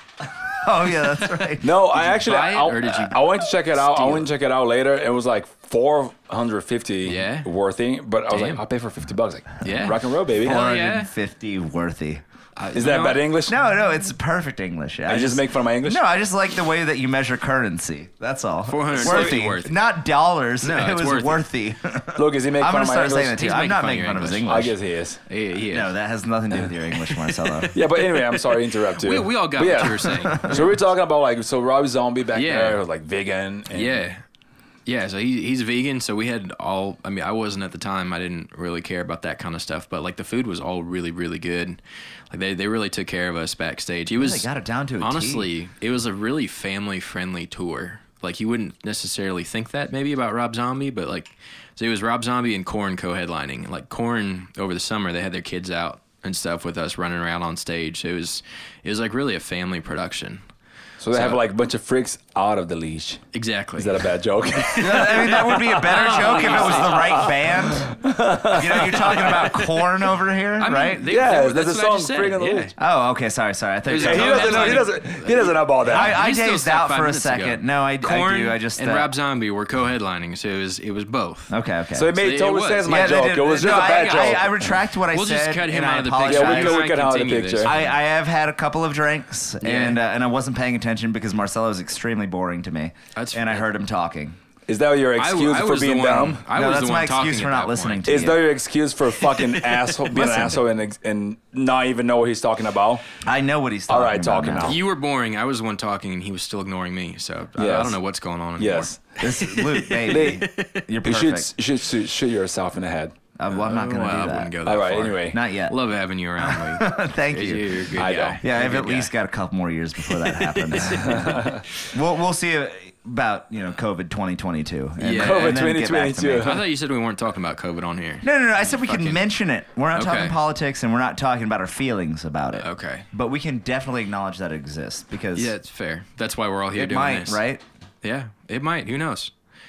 Oh yeah, that's right. no. I actually, buy it, I, or did you I went to check it out. I steal went to check it out later. It was like four hundred fifty Yeah. worthy, but I was like, Damn. I'll pay for fifty bucks. Like, Yeah. rock and roll, baby. Hell Four Oh, yeah. hundred and fifty worthy. Is that bad English? No, no, it's perfect English. I, I just make fun of my English. No, I just like the way that you measure currency. That's all. 450 worth. Not dollars. No, it it's was worthy. worthy. I'm Look, is he making fun gonna of my start English? saying that too. He's I'm making not fun of making your fun of his English. English. I guess he is. Yeah, yeah. No, that has nothing to do with your English, Marcelo. Yeah, but anyway, I'm sorry to interrupt you. we, we all got But what yeah. you were saying. So we're talking about like so Rob Zombie back Yeah. there was like vegan. And Yeah. Yeah, so he, he's vegan, so we had all. I mean, I wasn't at the time. I didn't really care about that kind of stuff, but like the food was all really, really good. Like they, they really took care of us backstage. It was got it down to a T. honestly, it was a really family friendly tour. Like you wouldn't necessarily think that maybe about Rob Zombie, but like so it was Rob Zombie and Korn co-headlining. Like Korn over the summer, they had their kids out and stuff with us running around on stage. So it was it was like really a family production. So they have like a bunch of freaks out of the leash. Exactly. Is that a bad joke? I mean, that would be a better joke if it was the right band. You know, you're talking about corn over here, I mean, right? they- Yes, they were- there's that's a what I song, just said, Freak on the Loose. oh, okay. Sorry, sorry. I thought There's you a he Yeah, doesn't know. He doesn't. He doesn't know about that. I, I You still dazed stopped out five for a minutes ago. second. No, I, I Korn do. I just and uh, Rob Zombie were co-headlining, so it was it was both. Okay, okay. so it made it total was. sense. My yeah, they joke. did- It was just no, a bad I, joke. I, I retract what I We'll said. just cut him and I out of the apologize. picture. Yeah, we could- we could out of the Continue this. picture. I, I have had a couple of drinks and uh, and I wasn't paying attention because Marcelo is extremely boring to me. That's- and I heard him talking. Is that your I, excuse I for was the being one, dumb? I no, was that's the one my excuse talking for at not that listening point. to Is you. that your excuse for fucking asshole being an Listen. asshole and ex- and not even know what he's talking about? I know what he's talking right, about. talking now. now. You were boring. I was the one talking, and he was still ignoring me. So I- I, Yes. don't know what's going on anymore. Yes. This Luke, baby. You're You should perfect. should shoot, shoot yourself in the head. Uh, well, I'm not going to Oh, Well, do I that. wouldn't go that All right. far. Anyway, Not yet. Love having you around, Lee. Thank you. You're a good I guy. know. Yeah, You're I've a at good least guy. got a couple more years before that happens. we'll we'll see about you know COVID 2022. and- Yeah. and then COVID get back to 2022. me. I thought you said we weren't talking about COVID on here. No, no, no. I said we can mention it. We're not talking Okay. politics, and we're not talking about our feelings about it. Okay. But we can definitely acknowledge that it exists because Yeah, it's fair. That's why we're all here it doing might, this. right? Yeah, it might. Who knows?